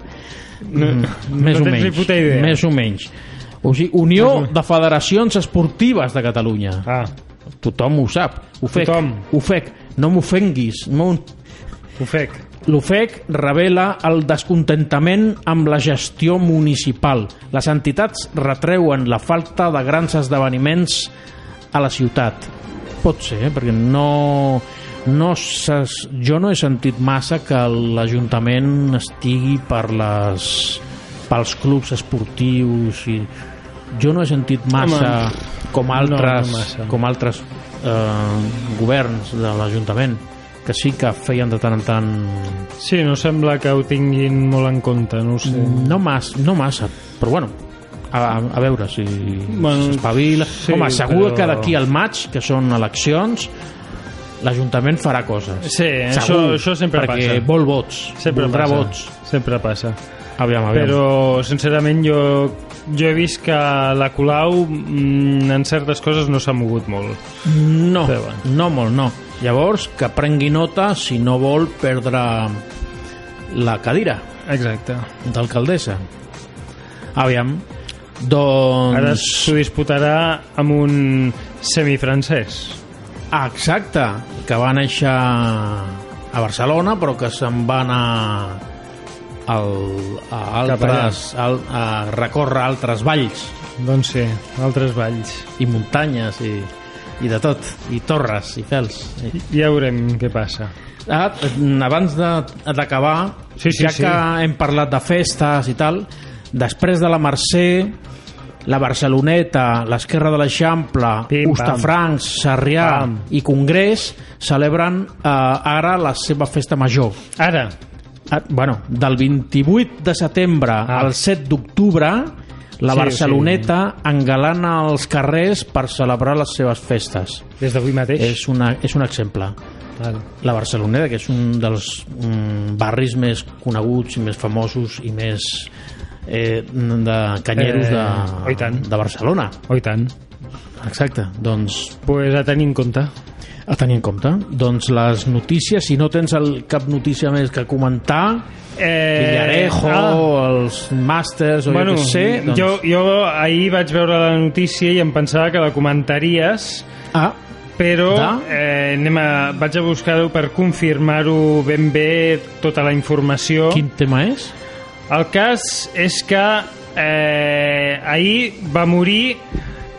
Mm, més no o tens ni menys. puta idea. Més o menys. O sigui, Unió de Federacions Esportives de Catalunya. Ah, Tothom ho sap. E Ho fec. Tothom. Ho fec. No m'ofenguis. No, Ofec. L'OFEC revela el descontentament amb la gestió municipal. Les entitats retreuen la falta de grans esdeveniments a la ciutat. Pot ser, eh? perquè no, no s'es- jo no he sentit massa que l'Ajuntament estigui per les, pels clubs esportius i jo no he sentit massa Home, com altres, no no, massa. no com altres eh, governs de l'Ajuntament que sí que feien de tant en tant Sí, no sembla que ho tinguin molt en compte, no ho sé. no, mas, no massa, però bueno a, a veure si Bueno, s'espavila sí, home, segur però- que d'aquí al maig que són eleccions l'Ajuntament farà coses Sí, segur, això, això sempre perquè passa. vol vots Sempre voldrà passa. vots Sempre passa. aviam, aviam. Però, sincerament, jo jo he vist que la Colau mm, en certes coses no s'ha mogut molt. No, Però bueno. no molt, no. Llavors, que prengui nota si no vol perdre la cadira Exacte. d'alcaldessa. Aviam, doncs... Ara s'ho disputarà amb un semifrancès. Ah, Exacte, que va néixer a Barcelona però que se'n va anar al, a, Cap altres, al, a recórrer altres valls Doncs sí, altres valls. i muntanyes i, i de tot, i torres i pèls. I... Ja veurem què passa. Ah, abans de- d'acabar, Sí, sí, ja sí. que hem parlat de festes i tal, després de la Mercè, la Barceloneta, l'Esquerra de l'Eixample, Pim, Ustafrancs, Sarrià Pam. i Congrés celebren eh, ara la seva festa major. Ara, Ah, bueno, del 28 de setembre Ah. al 7 d'octubre, la Sí, Barceloneta engalana els carrers per celebrar les seves festes. des d'avui mateix. És, una, és un exemple. Val. La Barceloneta, que és un dels mm, barris més coneguts i més famosos i més eh, de canyeros Eh, de, oi tant. de Barcelona. Oh, i tant. Exacte. Doncs Pues a tenir en compte. a tenir en compte. Doncs les notícies, si no tens el, cap notícia més que comentar, Eh, Villarejo, ah, els màsters o bueno, jo què sé... Doncs, jo, jo ahir vaig veure la notícia i em pensava que la comentaries, Ah, però Da? eh, anem a, vaig a buscar-ho per confirmar-ho ben bé, tota la informació. quin tema és? El cas és que eh, ahir va morir